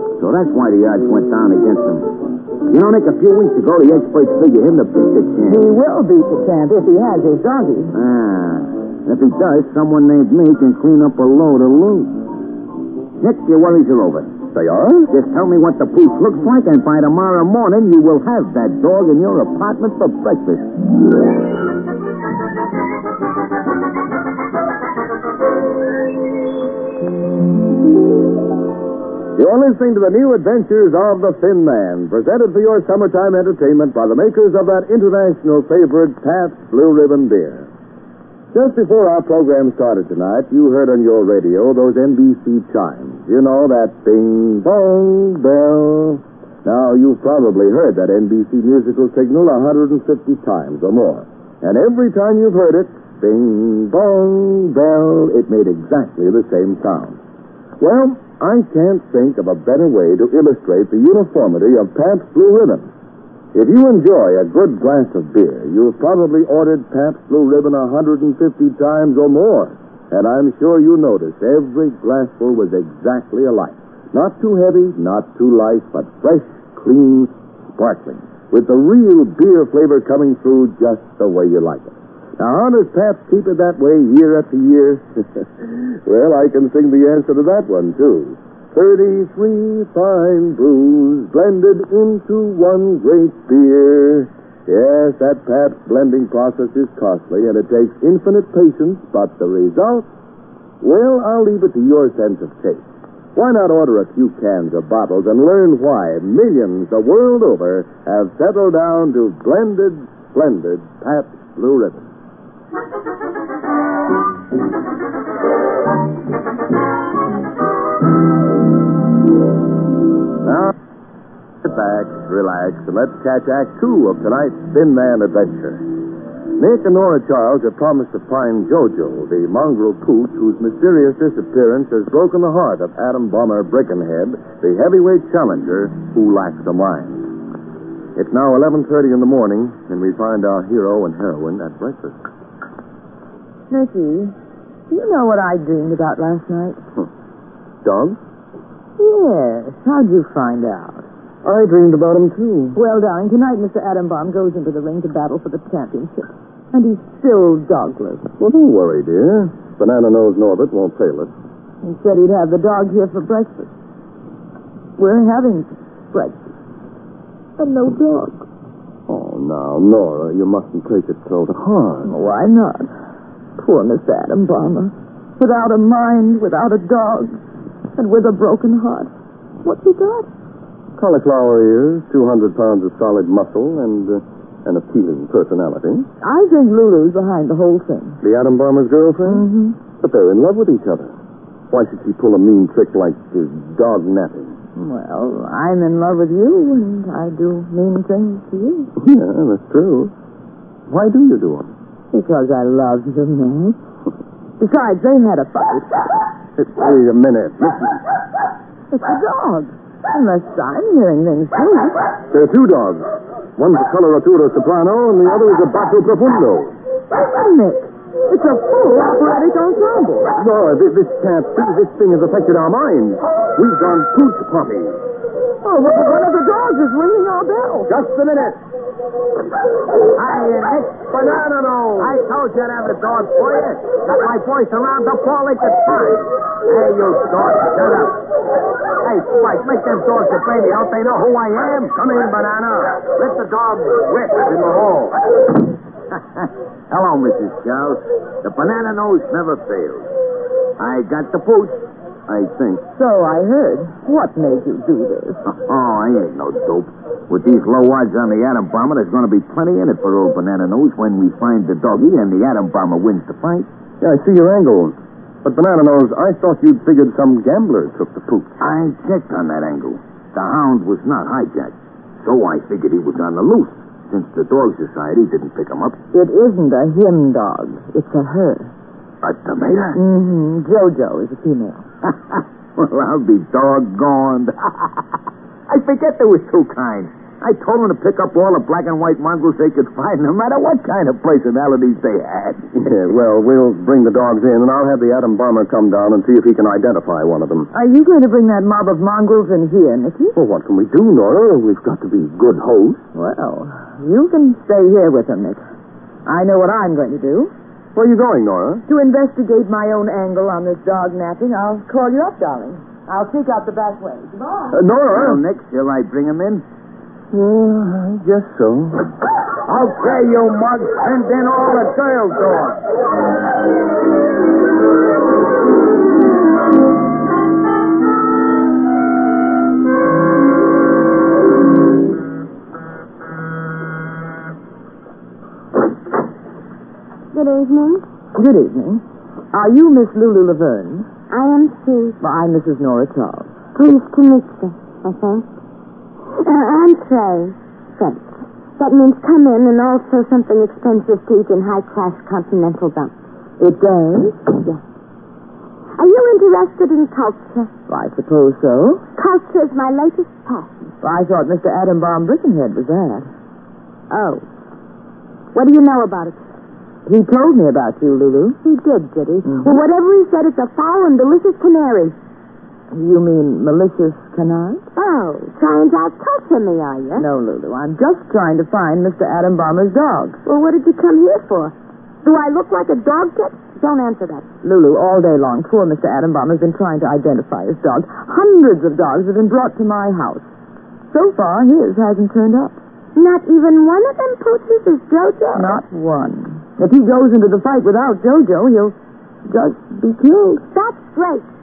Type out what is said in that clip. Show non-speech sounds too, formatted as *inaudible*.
So that's why the odds went down against him. You know, Nick, a few weeks ago, the experts figure him to beat the chance. He will beat the champ if he has his doggie. Ah, if he does, someone named me can clean up a load of loot. Nick, your worries are over. They are? Just tell me what the pooch looks like, and by tomorrow morning, you will have that dog in your apartment for breakfast. You're listening to the new adventures of the Thin Man, presented for your summertime entertainment by the makers of that international favorite, Pabst Blue Ribbon Beer. Just before our program started tonight, you heard on your radio those NBC chimes. You know, that bing bong bell. Now, you've probably heard that NBC musical signal 150 times or more. And every time you've heard it, bing bong bell, it made exactly the same sound. Well, I can't think of a better way to illustrate the uniformity of Pabst Blue Ribbon. If you enjoy a good glass of beer, you've probably ordered Pabst Blue Ribbon 150 times or more. And I'm sure you noticed every glassful was exactly alike. Not too heavy, not too light, but fresh, clean, sparkling. With the real beer flavor coming through just the way you like it. Now, how does Pabst keep it that way year after year? *laughs* well, I can sing the answer to that one, too. 33 fine brews blended into one great beer. Yes, that Pabst blending process is costly and it takes infinite patience, but the result? Well, I'll leave it to your sense of taste. Why not order a few cans or bottles and learn why millions the world over have settled down to blended, splendid Pabst Blue Ribbon? Now, sit back, relax, and let's catch Act Two of tonight's Thin Man Adventure. Nick and Nora Charles have promised to find Jojo, the mongrel pooch whose mysterious disappearance has broken the heart of Adam Bomber Brickenhead, the heavyweight challenger who lacks a mind. It's now 11.30 in the morning, and we find our hero and heroine at breakfast. Nicky, do you know what I dreamed about last night? Doug? Yes. How'd you find out? I dreamed about him, too. Well, darling, tonight Mr. Adambaum goes into the ring to battle for the championship. And he's still dogless. Well, don't worry, dear. Banana Nose Norbert won't fail us. He said he'd have the dog here for breakfast. We're having breakfast. And no dog. Oh, now, Nora, you mustn't take it so to heart. Oh, Why not? Poor Miss Adam Bomber. Without a mind, without a dog, and with a broken heart. What's he got? Cauliflower ears, 200 pounds of solid muscle, and uh, an appealing personality. I think Lulu's behind the whole thing. The Adam Bomber's girlfriend? Mm-hmm. But they're in love with each other. Why should she pull a mean trick like uh, dog napping? Well, I'm in love with you, and I do mean things to you. *laughs* Yeah, that's true. Why do you do them? Because I love you, man. Besides, they had a fight. Wait a minute. Listen. It's a dog. Unless I'm hearing things too. There are two dogs. One's a coloratura soprano, and the other is a basso profundo. Nick, it's a full operatic ensemble. Nora, this, this can't be. This thing has affected our minds. We've gone pooch poppy. Oh, well, one of the dogs is ringing our bell. Just a minute. Hi, Nick. Banana nose. I told you I'd have a dog for you. Got my voice around the ball like a time. Hey, you dog, shut up. Hey, Spike, make them dogs obey me. Don't they know who I am? Come in, Banana. Let the dog rest in the hall. *laughs* Hello, Mrs. Charles. The banana nose never fails. I got the pooch. I think. So I heard. What made you do this? Oh, I ain't no dope. With these low odds on the atom bomber, there's going to be plenty in it for old Banana Nose when we find the doggy and the atom bomber wins the fight. Yeah, I see your angle. But, Banana Nose, I thought you'd figured some gambler took the poop. I checked on that angle. The hound was not hijacked, so I figured he was on the loose since the Dog Society didn't pick him up. It isn't a him dog. It's a her. A tomato? Mm-hmm. Jojo is a female. *laughs* well, I'll be doggoned. *laughs* I forget there was two kinds. I told them to pick up all the black and white mongrels they could find, no matter what kind of personalities they had. *laughs* Yeah, well, we'll bring the dogs in, and I'll have the atom bomber come down and see if he can identify one of them. Are you going to bring that mob of mongrels in here, Nicky? Well, what can we do, Nora? We've got to be good hosts. Well, you can stay here with them, Nick. I know what I'm going to do. Where are you going, Nora? To investigate my own angle on this dog napping, I'll call you up, darling. I'll take out the back way. Uh, Goodbye. Well, Nora? Nick, shall I bring him in? Yeah, I guess so. Okay, you mug. Send in all the girl dogs. Good evening. Good evening. Are you Miss Lulu Laverne? I am Sue. Well, I'm Mrs. Nora Charles. Pleased to meet you, I think. Uh, entree, French. That means come in and also something expensive to eat in high-class continental dump. It does? Yes. Are you interested in culture? I suppose so. Culture is my latest passion. Well, I thought Mr. Adam Bomb Brickenhead was that. Oh. What do you know about it? He told me about you, Lulu. He did, did he? Mhm. Well, whatever he said, it's a foul and delicious canary. You mean malicious canard? Oh, trying to out-culture me, are you? No, Lulu. I'm just trying to find Mr. Adam Bomber's dog. Well, what did you come here for? Do I look like a dog tit? Don't answer that. Lulu, all day long, poor Mr. Adam Bomber's been trying to identify his dog. Hundreds of dogs have been brought to my house. So far, his hasn't turned up. Not even one of them poachers is Jojo. Not one. If he goes into the fight without Jojo, he'll just be killed. That's great.